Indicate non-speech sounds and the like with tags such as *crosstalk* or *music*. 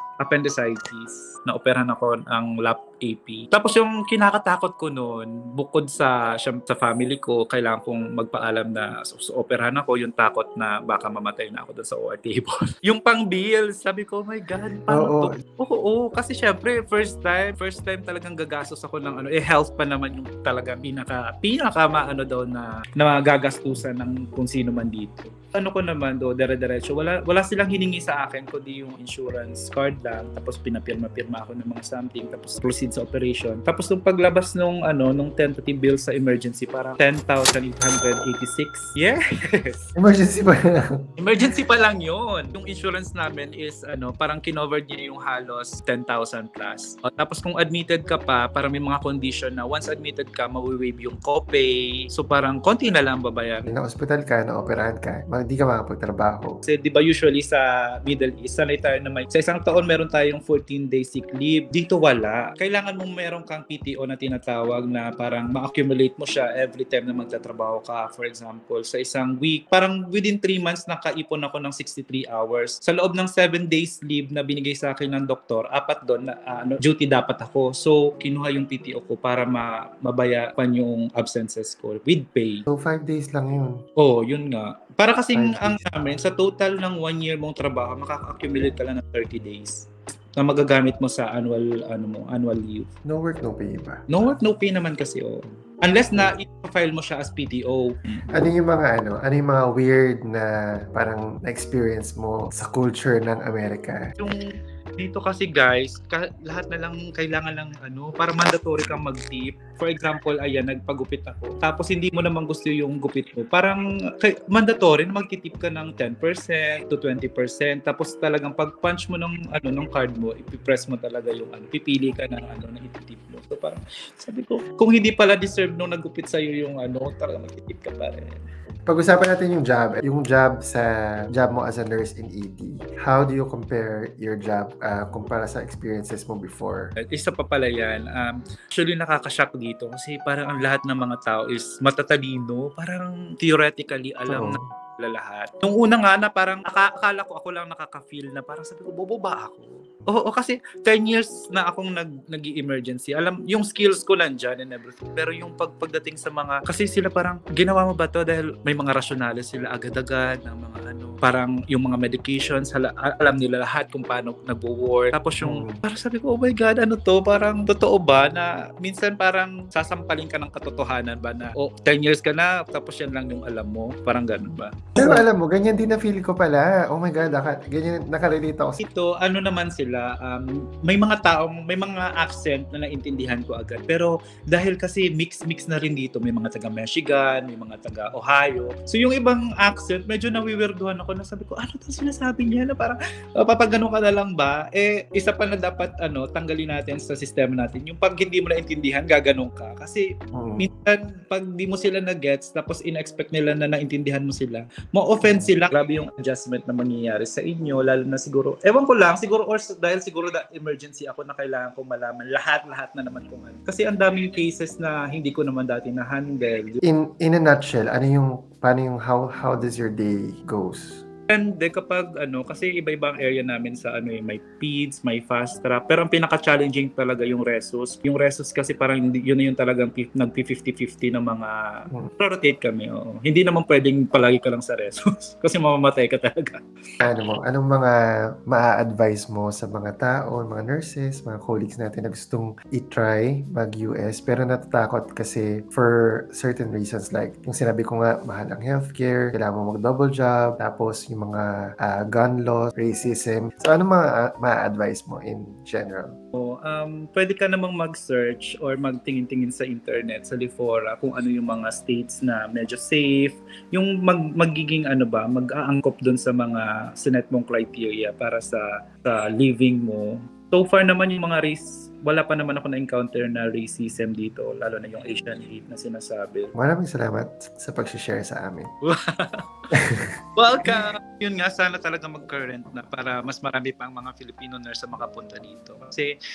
appendicitis. Naoperahan ako ng lap AP. Tapos yung kinakatakot ko noon, bukod sa sa family ko, kailangan kong magpaalam na so, so operahan ako, yung takot na baka mamatay na ako doon sa OR table. *laughs* yung pang bills, sabi ko, oh my God, paano Oo. to? Oo, oo, kasi syempre, first time, first time talagang gagastos ako ng ano, eh health pa naman yung talagang pinaka, pinaka maano daw na, na gagastusan ng kung sino man dito. Ano ko naman do, dire-diretso, wala, wala silang hiningi sa akin, kundi yung insurance card lang, tapos pinapirma-pirma ako ng mga something, tapos proceed sa operation. Tapos nung paglabas nung ano, nung tentative bill sa emergency, parang 10,886. Yes! Emergency ba lang? Emergency pa lang yun. Yung insurance namin is ano, parang kinover niya yung halos 10,000 plus. O, tapos kung admitted ka pa, parang may mga condition na once admitted ka, mawi-waive yung copay. So parang konti na lang babayaran. Na-hospital ka, na-operahan ka, hindi ka makapagtrabaho. Kasi di ba usually sa Middle East, sanay tayo na may, sa isang taon meron tayong 14 days sick leave. Dito wala. Kailangan mong meron kang PTO na tinatawag na parang ma-accumulate mo siya every time na magtatrabaho ka. For example, sa isang week, parang within 3 months nakaipon ako ng 63 hours. Sa loob ng 7 days leave na binigay sa akin ng doktor, apat doon na ah, ano, duty dapat ako. So, kinuha yung PTO ko para ma mabayaran yung absences ko with pay. So, 5 days lang yun. Oo, oh, yun nga. Para kasing ang namin, sa total ng one year mong trabaho, makaka-accumulate ka lang ng 30 days. Na magagamit mo sa annual ano mo, annual leave. No work, no pay ba? No work, no pay naman kasi oh. Unless na i-file mo siya as PTO. Ano yung mga ano, ano yung mga weird na parang na-experience mo sa culture ng Amerika? Yung dito kasi guys, ka- lahat na lang kailangan lang ano, para mandatory kang mag-tip. For example, ayan, nagpagupit ako. Tapos hindi mo naman gusto yung gupit mo. Parang kay, mandatory na magtitip ka ng 10% to 20%. Tapos talagang pag punch mo ng ano ng card mo, ipipress mo talaga yung ano, pipili ka ng ano na ititip mo. So parang sabi ko, kung hindi pala deserve nung nagupit sa yung ano, talaga magtitip ka pa rin. Pag-usapan natin yung job. Yung job sa job mo as a nurse in ED. How do you compare your job uh, kumpara sa experiences mo before? At isa pa pala yan, um, actually nakakashock dito kasi parang ang lahat ng mga tao is matatalino, parang theoretically alam Oo. na lahat. Nung una nga na parang aka- akala ko ako lang nakaka-feel na parang sabi ko, bobo ba ako? Oo, kasi 10 years na akong nag, nag-emergency. Alam, yung skills ko nandyan and everything. Pero yung pag, pagdating sa mga, kasi sila parang, ginawa mo ba to dahil may mga rationales sila agad-agad ng mga ano, parang yung mga medications, hala, alam nila lahat kung paano nagwo-work. Tapos yung, Mm. parang sabi ko, oh my God, ano to? Parang totoo ba na minsan parang sasampalin ka ng katotohanan ba na, oh, 10 years ka na, tapos yan lang yung alam mo. Parang ganun ba? Pero alam mo, ganyan din na feel ko pala. Oh my God, naka, ganyan, nakarelate ako. Ito, ano naman sila, um, may mga taong, may mga accent na naintindihan ko agad. Pero dahil kasi mix-mix na rin dito, may mga taga Michigan, may mga taga Ohio. So yung ibang accent, medyo nawiwirduhan ako na sabi ko, ano to sinasabi niya? Na parang, uh, papagano ka na lang ba? Eh, isa pa na dapat ano, tanggalin natin sa sistema natin. Yung pag hindi mo naintindihan, gaganong ka. Kasi Mm. minsan pag di mo sila na-gets tapos in-expect nila na naintindihan mo sila ma-offend sila grabe yung adjustment na mangyayari sa inyo lalo na siguro ewan ko lang siguro or dahil siguro da emergency ako na kailangan kong malaman lahat-lahat na naman kung ano kasi ang daming cases na hindi ko naman dati na handle In, in a nutshell, ano yung, paano yung, how, how does your day goes? And de kapag ano, kasi iba-ibang area namin sa ano eh, may PEDS, may fast track. Pero ang pinaka-challenging talaga yung Resus. Yung Resus kasi parang yun na yung talagang fif- nag-50-50 ng mga Hmm. rotate kami. Oo. Hindi naman pwedeng palagi ka lang sa Resus *laughs* kasi mamamatay ka talaga. Ano mo, anong mga maa-advise mo sa mga tao, mga nurses, mga colleagues natin na gustong i-try mag-US pero natatakot kasi for certain reasons like yung sinabi ko nga, mahal ang healthcare, kailangan mo mag-double job, tapos yung mga ah, gun laws, racism. So ano mga ah, maa-advise mo in general? So, um, pwede ka namang mag-search or magtingin-tingin sa internet, sa Lifora, kung ano yung mga states na medyo safe. Yung mag, magiging ano ba, mag-aangkop dun sa mga sinet mong criteria para sa, sa living mo. So far naman yung mga race, wala pa naman ako na-encounter na racism dito, lalo na yung Asian hate na sinasabi. Maraming salamat sa pag-share sa amin. *laughs* Welcome! Yun nga, sana talaga mag-current na para mas marami pang mga Filipino nurse na makapunta dito. Kasi